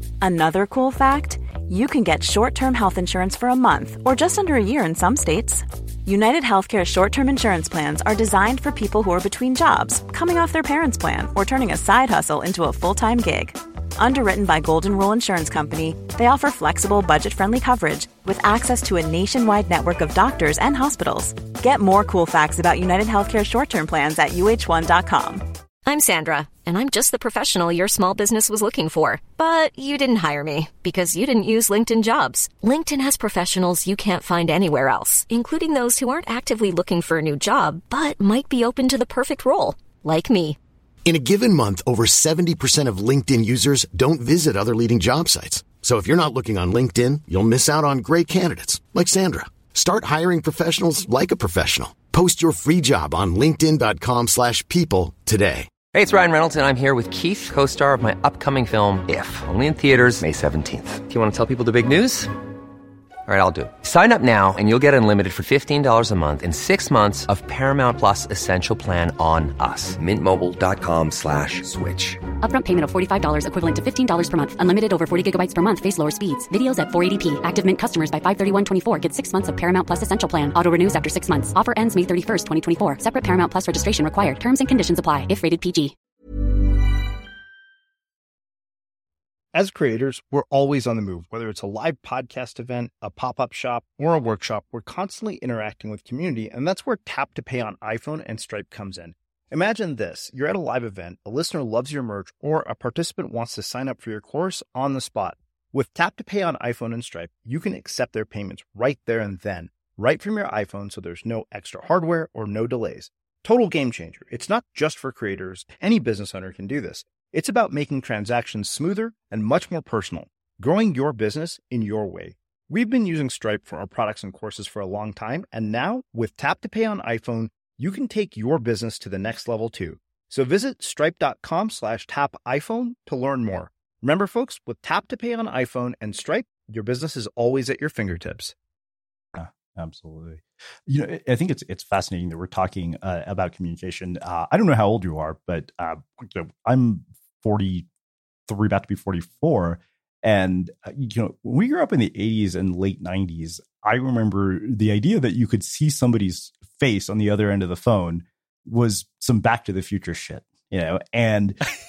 Another cool fact you can get short term health insurance for a month or just under a year in some states. United Healthcare short term insurance plans are designed for people who are between jobs, coming off their parents' plan, or turning a side hustle into a full time gig. Underwritten by Golden Rule Insurance Company, they offer flexible, budget friendly coverage with access to a nationwide network of doctors and hospitals. Get more cool facts about United Healthcare short term plans at uh1.com. I'm Sandra, and I'm just the professional your small business was looking for. But you didn't hire me because you didn't use LinkedIn jobs. LinkedIn has professionals you can't find anywhere else, including those who aren't actively looking for a new job but might be open to the perfect role, like me. In a given month, over 70% of LinkedIn users don't visit other leading job sites. So if you're not looking on LinkedIn, you'll miss out on great candidates like Sandra. Start hiring professionals like a professional. Post your free job on linkedin.com/people today. Hey, it's Ryan Reynolds, and I'm here with Keith, co star of my upcoming film, If, only in theaters, May 17th. Do you want to tell people the big news? All right, I'll do it. Sign up now and you'll get unlimited for $15 a month in six months of Paramount Plus Essential Plan on us. Mintmobile.com slash switch. Upfront payment of $45 equivalent to $15 per month. Unlimited over 40 gigabytes per month. Face lower speeds. Videos at 480p. Active Mint customers by 531.24 get six months of Paramount Plus Essential Plan. Auto renews after six months. Offer ends May 31st, 2024. Separate Paramount Plus registration required. Terms and conditions apply if rated PG. As creators, we're always on the move. Whether it's a live podcast event, a pop up shop, or a workshop, we're constantly interacting with community, and that's where Tap to Pay on iPhone and Stripe comes in. Imagine this you're at a live event, a listener loves your merch, or a participant wants to sign up for your course on the spot. With Tap to Pay on iPhone and Stripe, you can accept their payments right there and then, right from your iPhone, so there's no extra hardware or no delays. Total game changer. It's not just for creators, any business owner can do this. It's about making transactions smoother and much more personal, growing your business in your way. We've been using Stripe for our products and courses for a long time, and now with Tap to Pay on iPhone, you can take your business to the next level too. So visit stripe.com slash tap iPhone to learn more. Remember, folks, with Tap to Pay on iPhone and Stripe, your business is always at your fingertips. Absolutely. You know, I think it's it's fascinating that we're talking uh, about communication. Uh, I don't know how old you are, but uh, I'm 43, about to be 44. And uh, you know, when we grew up in the 80s and late 90s, I remember the idea that you could see somebody's face on the other end of the phone was some Back to the Future shit, you know, and.